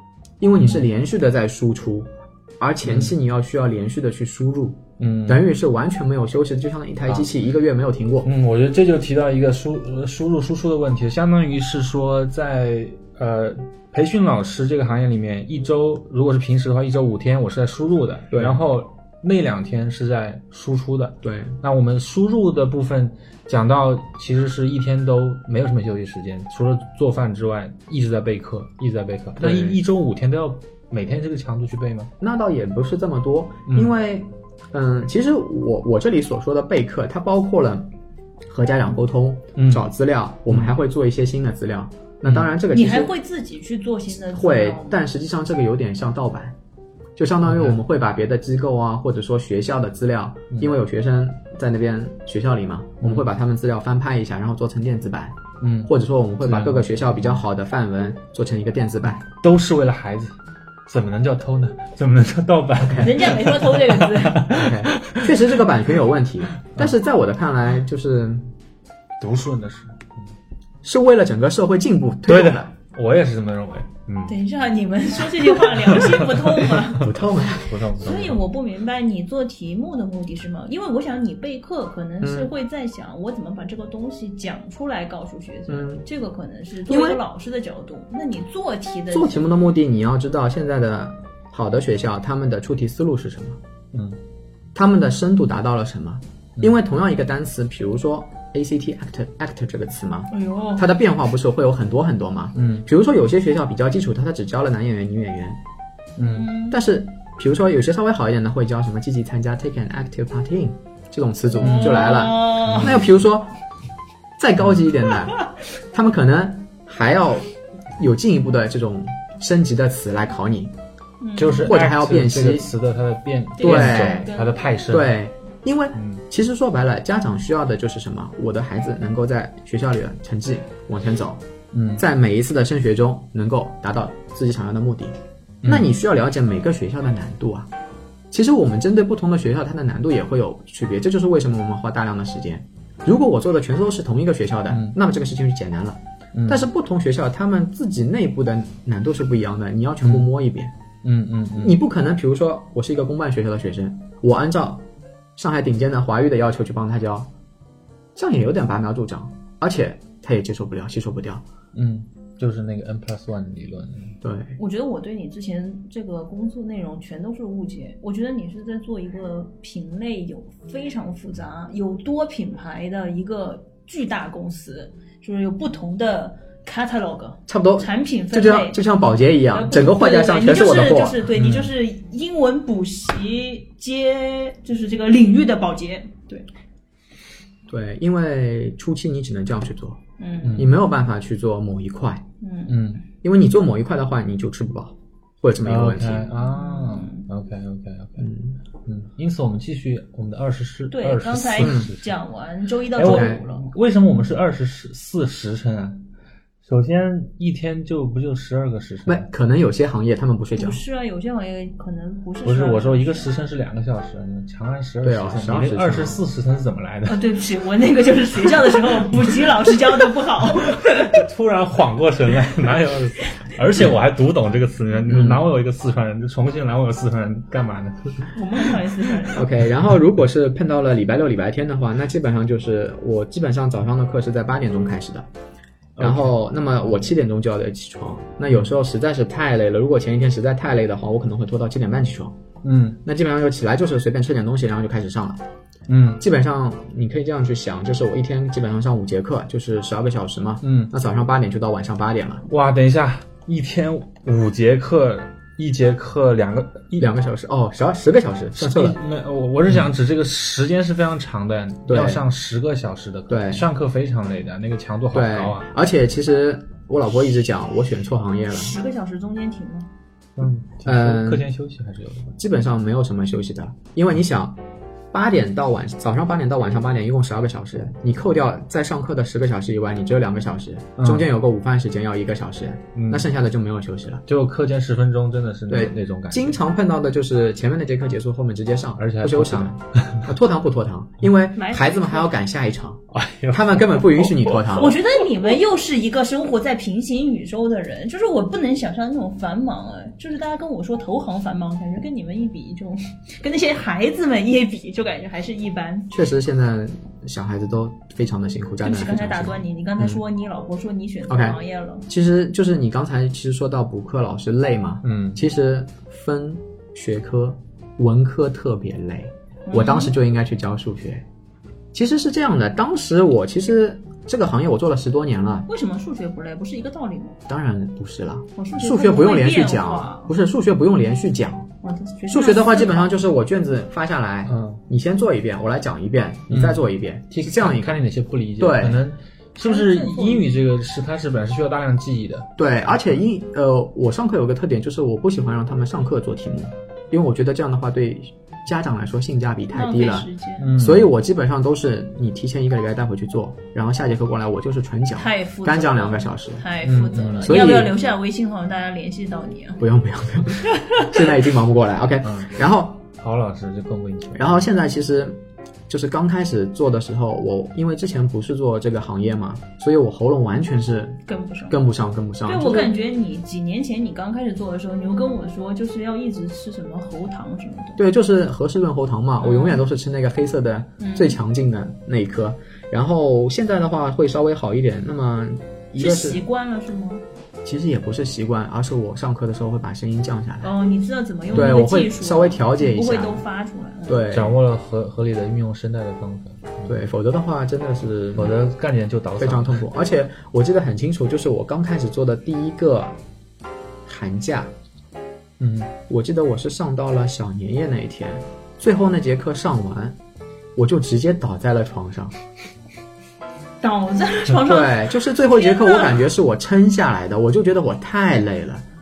因为你是连续的在输出，而前期你要需要连续的去输入，嗯，啊等于是完全没有休息，就像一台机器一个月没有停过。嗯，我觉得这就提到一个输呃输入输出的问题，相当于是说在呃培训老师这个行业里面，一周如果是平时的话，一周五天我是在输入的，对然后那两天是在输出的。对，那我们输入的部分讲到，其实是一天都没有什么休息时间，除了做饭之外，一直在备课，一直在备课。那对一一周五天都要每天这个强度去备吗？那倒也不是这么多，嗯因为，嗯，其实我我这里所说的备课，它包括了和家长沟通、嗯找资料，我们还会做一些新的资料。那当然，这个其你实还会自己去做新的资料会吗，但实际上这个有点像盗版，就相当于我们会把别的机构啊，或者说学校的资料，因为有学生在那边学校里嘛，我们会把他们资料翻拍一下，然后做成电子版，嗯，或者说我们会把是各个学校比较好的范文做成一个电子版。都是为了孩子，怎么能叫偷呢？怎么能叫盗版？ 人家没说偷这个 字， OK，确实这个版权有问题，但是在我的看来，就是读书人的事，是为了整个社会进步推动的，我也是这么认为。嗯，等一下你们说这句话良心不痛吗？不痛啊。不错不 错。所以我不明白你做题目的目的是什么，因为我想你备课可能是会在想我怎么把这个东西讲出来告诉学生，嗯这个可能是因作为为一个老师的角度。那你做题的做题目的目的，你要知道现在的好的学校，他们的出题思路是什么。嗯他们的深度达到了什么？因为同样一个单词，比如说 ACT act act 这个词嘛，哎呦，它的变化不是会有很多很多吗？嗯比如说有些学校比较基础，它它只教了男演员、女演员，嗯但是比如说有些稍微好一点的会教什么积极参加 take an active part in 这种词组嗯就来了。了，那又比如说再高级一点的，他们可能还要有进一步的这种升级的词来考你。嗯就是或者还要辨析 act 这个词的它的变对变种，对它的派生。，对，因为嗯其实说白了，家长需要的就是什么？我的孩子能够在学校里的成绩往前走，嗯在每一次的升学中能够达到自己想要的目的。嗯那你需要了解每个学校的难度啊。其实我们针对不同的学校，它的难度也会有区别，这就是为什么我们花大量的时间。如果我做的全都是同一个学校的，嗯那么这个事情就简单了。嗯但是不同学校他们自己内部的难度是不一样的，你要全部摸一遍。嗯嗯嗯你不可能，比如说我是一个公办学校的学生，我按照上海顶尖的华语的要求去帮他教，这样也有点拔苗助长，而且他也接受不了，吸收不掉。嗯，就是那个 n plus one 理论。对，我觉得我对你之前这个工作内容全都是误解。我觉得你是在做一个品类有非常复杂、有多品牌的一个巨大公司，就是有不同的 catalog 差不多，产品哦就分类像。就像保洁一呃样，整个货架上全对对对我的你货嗯就。是就是对你就是英文补习接就是这个领域的保洁，对，对，因为初期你只能这样去做，嗯你没有办法去做某一块，嗯嗯因为你做某一块的话，你就吃不饱，会有这么一个问，OK 题。啊，OK OK OK，嗯，嗯，因此我们继续我们的二十世，对，二十刚才四世纪。讲完周一到哎，周我五了，为什么我们是二十时四时辰啊？首先一天就不就十二个时辰那吗？可能有些行业他们不睡觉不。是啊，有些行业可能不是不是， 12我说一个时辰是两个小时，你们长按十二对啊时12辰，你时那辰二十四时辰是怎么来 的？ 啊，对不起，我那个就是学校的时候补习老师教的不好。突然缓过神来，哪有？而且我还读懂这个词，你嗯们拿我有一个四川人，就重庆拿我有四川人干嘛呢？我们很讨厌四川人， OK，然后如果是碰到了礼拜六、礼拜天的话，那基本上就是我基本上早上的课是在八点钟开始的，然后那么我七点钟就要得起床。那有时候实在是太累了，如果前一天实在太累的话，我可能会拖到七点半起床。嗯那基本上就起来就是随便吃点东西，然后就开始上了。嗯基本上你可以这样去想，就是我一天基本上上五节课，就是十二个小时嘛。嗯，那早上八点就到晚上八点了，哇，等一下，一天五节课，一节课两个一一两个小时哦，十二十个小时上错了。嗯没，我我是想指这个时间是非常长的，对要上十个小时的课，对上课非常累的，那个强度好对高啊。，而且其实我老婆一直讲我选错行业了。十个小时中间停吗？嗯，嗯课间休息还是有的。基本上没有什么休息的，因为你想，八点到晚早上八点到晚上八点，一共十二个小时，你扣掉在上课的十个小时以外，你只有两个小时，嗯中间有个午饭时间要一个小时，嗯那剩下的就没有休息了。就课间十分钟，真的是那对那种感觉。经常碰到的就是前面的节课结束，后面直接上，而且还不休息拖的。啊拖堂不拖堂，因为买孩子们还要赶下一场， 哎呦，他们根本不允许你拖堂我。觉得你们又是一个生活在平行宇宙的人，就是我不能想象那种繁忙哎，就是大家跟我说投行繁忙，感觉跟你们一比就，跟那些孩子们一比，就感觉还是一般。确实，现在小孩子都非常的辛苦，对家不长起，也刚非才常打辛苦断。你，你刚才说你老婆说你选择 OK 行业了，其实就是你刚才其实说到补课老师累嘛，嗯其实分学科，文科特别累，嗯我当时就应该去教数学。其实是这样的，当时我其实这个行业我做了十多年了，为什么数学不累？不是一个道理吗？当然不是了我数，学数学不用连续不会变化嗯讲，不是数学不用连续讲，哇这学数学的话基本上就是我卷子发下来，嗯，你先做一遍，我来讲一遍，嗯你再做一遍，是这样一个看你哪些不理解，对可能是不是英语这个是它是本来是需要大量记忆的，对，而且一呃，我上课有个特点就是我不喜欢让他们上课做题目，因为我觉得这样的话对家长来说性价比太浪低费了。时间，嗯所以我基本上都是你提前一个礼拜带回去做，然后下节课过来我就是纯讲，太复杂了干讲两个小时。太负责了。嗯所以要不要留下微信号让大家联系到你啊？不用不用 不用，现在已经忙不过来。OK，嗯，然后郝老师就更不理解。然后现在其实就是刚开始做的时候，我因为之前不是做这个行业嘛，所以我喉咙完全是跟不上。跟不上跟不上。对，就我是感觉你几年前你刚开始做的时候，你又跟我说就是要一直吃什么喉糖什么的。对，就是和氏润喉糖嘛，我永远都是吃那个黑色的嗯最强劲的那一颗。然后现在的话会稍微好一点，那么一是个是习惯了是吗？其实也不是习惯，而是我上课的时候会把声音降下来，哦，你知道怎么用对那我个会技术了，稍微调节一不会下都发出来。嗯，对掌握了合合理的运用声带的方法，对，否则的话真的是否则干点就倒嗓非常痛苦。而且我记得很清楚，就是我刚开始做的第一个寒假，嗯，我记得我是上到了小年夜那一天，最后那节课上完，我就直接倒在了床上。倒在床上，对，就是最后一节课，天我哪感觉是我撑下来的，我就觉得我太累了，